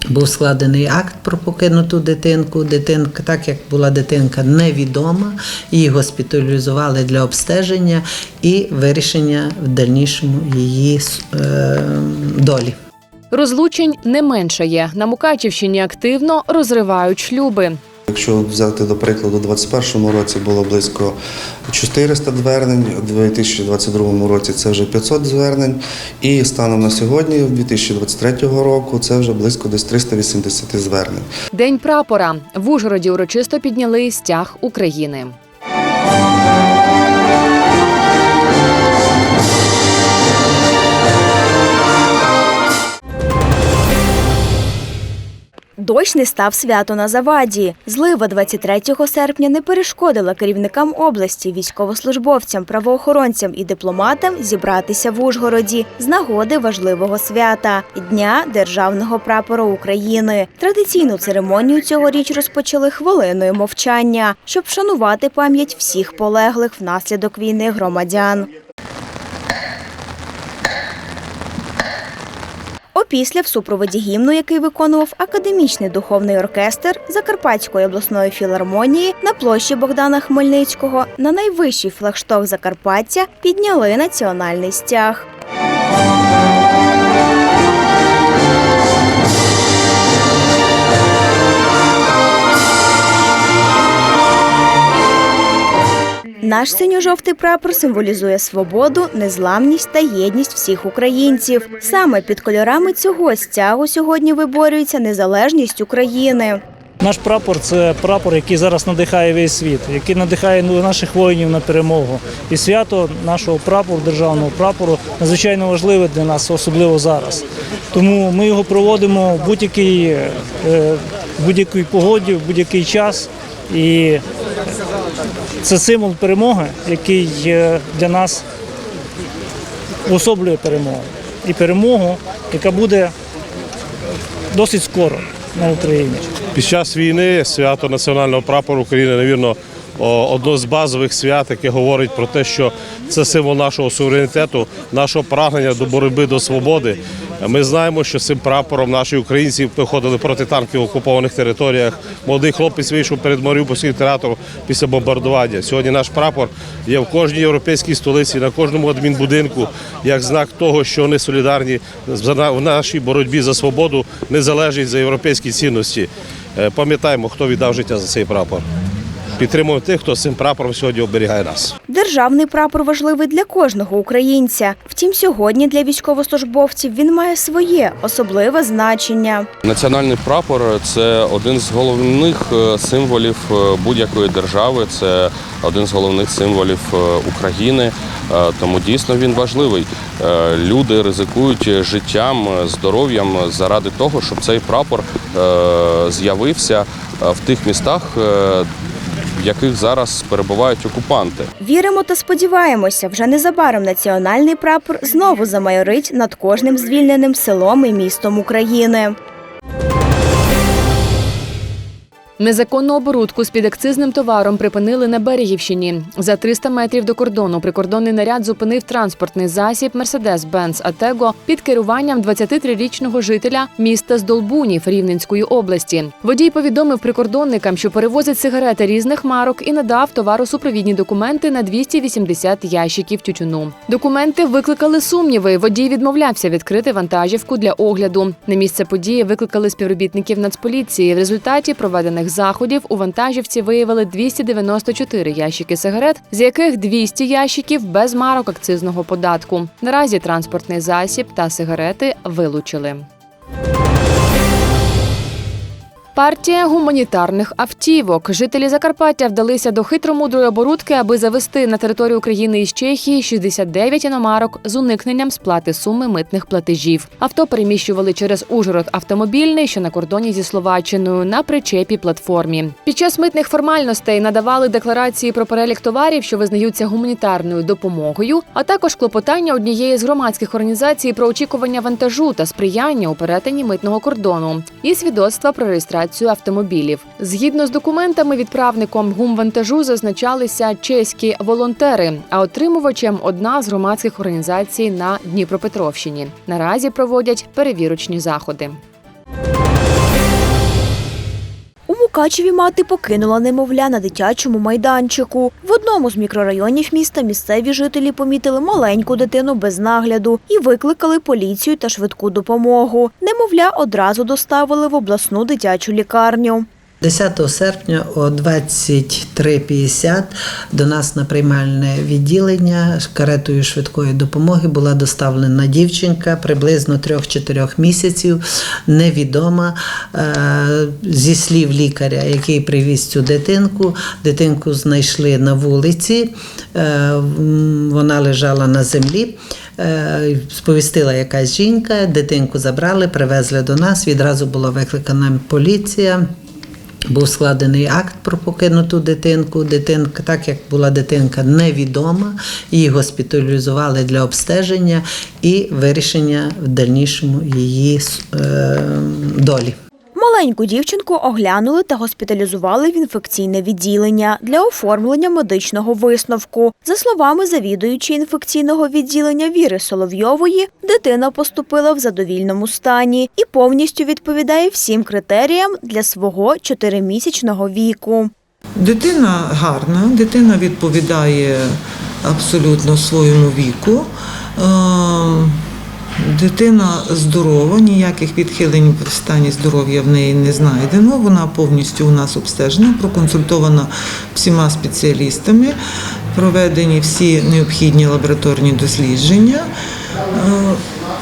Був складений акт про покинуту дитинку. Дитинка, так як була дитинка невідома, її госпіталізували для обстеження і вирішення в дальнішому її е, долі. Розлучень не меншає. На Мукачівщині активно розривають шлюби. Якщо взяти до прикладу, у 2021 році було близько 400 звернень, у 2022 році це вже 500 звернень, і станом на сьогодні, 2023 року, це вже близько десь 380 звернень. День прапора в Ужгороді урочисто підняли стяг України. Дощ не став свято на заваді. Злива 23 серпня не перешкодила керівникам області, військовослужбовцям, правоохоронцям і дипломатам зібратися в Ужгороді з нагоди важливого свята Дня державного прапора України. Традиційну церемонію цьогоріч розпочали хвилиною мовчання, щоб вшанувати пам'ять всіх полеглих внаслідок війни громадян. Опісля в супроводі гімну, який виконував академічний духовний оркестр Закарпатської обласної філармонії на площі Богдана Хмельницького на найвищий флагшток Закарпаття підняли національний стяг. Наш синьо-жовтий прапор символізує свободу, незламність та єдність всіх українців. Саме під кольорами цього стягу сьогодні виборюється незалежність України. Наш прапор це прапор, який зараз надихає весь світ, який надихає ну, наших воїнів на перемогу. І свято нашого прапору, державного прапору, надзвичайно важливе для нас, особливо зараз. Тому ми його проводимо в будь-якій е, будь-якій погоді, в будь-який час. І це символ перемоги, який е, для нас уособлює перемогу. І перемогу, яка буде досить скоро на Україні. Під час війни свято національного прапору України, навірно, одно з базових свят, яке говорить про те, що це символ нашого суверенітету, нашого прагнення до боротьби до свободи. Ми знаємо, що цим прапором наші українці виходили проти танків в окупованих територіях. Молодий хлопець вийшов перед Маріупольським театром після бомбардування. Сьогодні наш прапор є в кожній європейській столиці, на кожному адмінбудинку, як знак того, що вони солідарні в нашій боротьбі за свободу, незалежність за європейські цінності. Е, Пам'ятаємо, хто віддав життя за цей прапор. Підтримуємо тих, хто цим прапором сьогодні оберігає нас. Державний прапор важливий для кожного українця. Втім, сьогодні для військовослужбовців він має своє особливе значення. Національний прапор це один з головних е, символів е, будь-якої держави. Це один з головних символів е, України. Тому дійсно він важливий. Люди ризикують життям, здоров'ям заради того, щоб цей прапор з'явився в тих містах, яких зараз перебувають окупанти. Віримо та сподіваємося, вже незабаром національний прапор знову замайорить над кожним звільненим селом і містом України. Незаконну оборудку з підакцизним товаром припинили на Берегівщині. За 300 метрів до кордону прикордонний наряд зупинив транспортний засіб Mercedes-Benz Атего під керуванням 23-річного жителя міста Здолбунів Рівненської області. Водій повідомив прикордонникам, що перевозить сигарети різних марок і надав товаросупровідні документи на 280 ящиків тютюну. Документи викликали сумніви. Водій відмовлявся відкрити вантажівку для огляду. На місце події викликали співробітників Нацполіції. В результаті проведених заходів у вантажівці виявили 294 ящики сигарет, з яких 200 ящиків без марок акцизного податку. Наразі транспортний засіб та сигарети вилучили. Партія гуманітарних автівок. Жителі Закарпаття вдалися до хитромудрої оборудки, аби завести на територію України із Чехії 69 іномарок з уникненням сплати суми митних платежів. Авто переміщували через Ужгород автомобільний, що на кордоні зі Словаччиною, на причепі платформі. Під час митних формальностей надавали декларації про перелік товарів, що визнаються гуманітарною допомогою, а також клопотання однієї з громадських організацій про очікування вантажу та сприяння у перетині митного кордону і свідоцтва про реєстрацію реєстрацію автомобілів. Згідно з документами, відправником гумвантажу зазначалися чеські волонтери, а отримувачем одна з громадських організацій на Дніпропетровщині. Наразі проводять перевірочні заходи. Мукачеві мати покинула немовля на дитячому майданчику. В одному з мікрорайонів міста місцеві жителі помітили маленьку дитину без нагляду і викликали поліцію та швидку допомогу. Немовля одразу доставили в обласну дитячу лікарню. 10 серпня о 23.50 до нас на приймальне відділення каретою швидкої допомоги була доставлена дівчинка приблизно 3-4 місяців, невідома. Е, Зі слів лікаря, який привіз цю дитинку, дитинку знайшли на вулиці, Е, вона лежала на землі. Е, Сповістила якась жінка, дитинку забрали, привезли до нас. Відразу була викликана поліція. Був складений акт про покинуту дитинку. Дитинка, так як була дитинка невідома, її госпіталізували для обстеження і вирішення в дальнішому її е, долі. Маленьку дівчинку оглянули та госпіталізували в інфекційне відділення для оформлення медичного висновку. За словами завідуючої інфекційного відділення Віри Соловйової, дитина поступила в задовільному стані і повністю відповідає всім критеріям для свого чотиримісячного віку. Дитина гарна, дитина відповідає абсолютно своєму віку. Дитина здорова, ніяких відхилень в стані здоров'я в неї не знайдено. Вона повністю у нас обстежена, проконсультована всіма спеціалістами, проведені всі необхідні лабораторні дослідження. Е,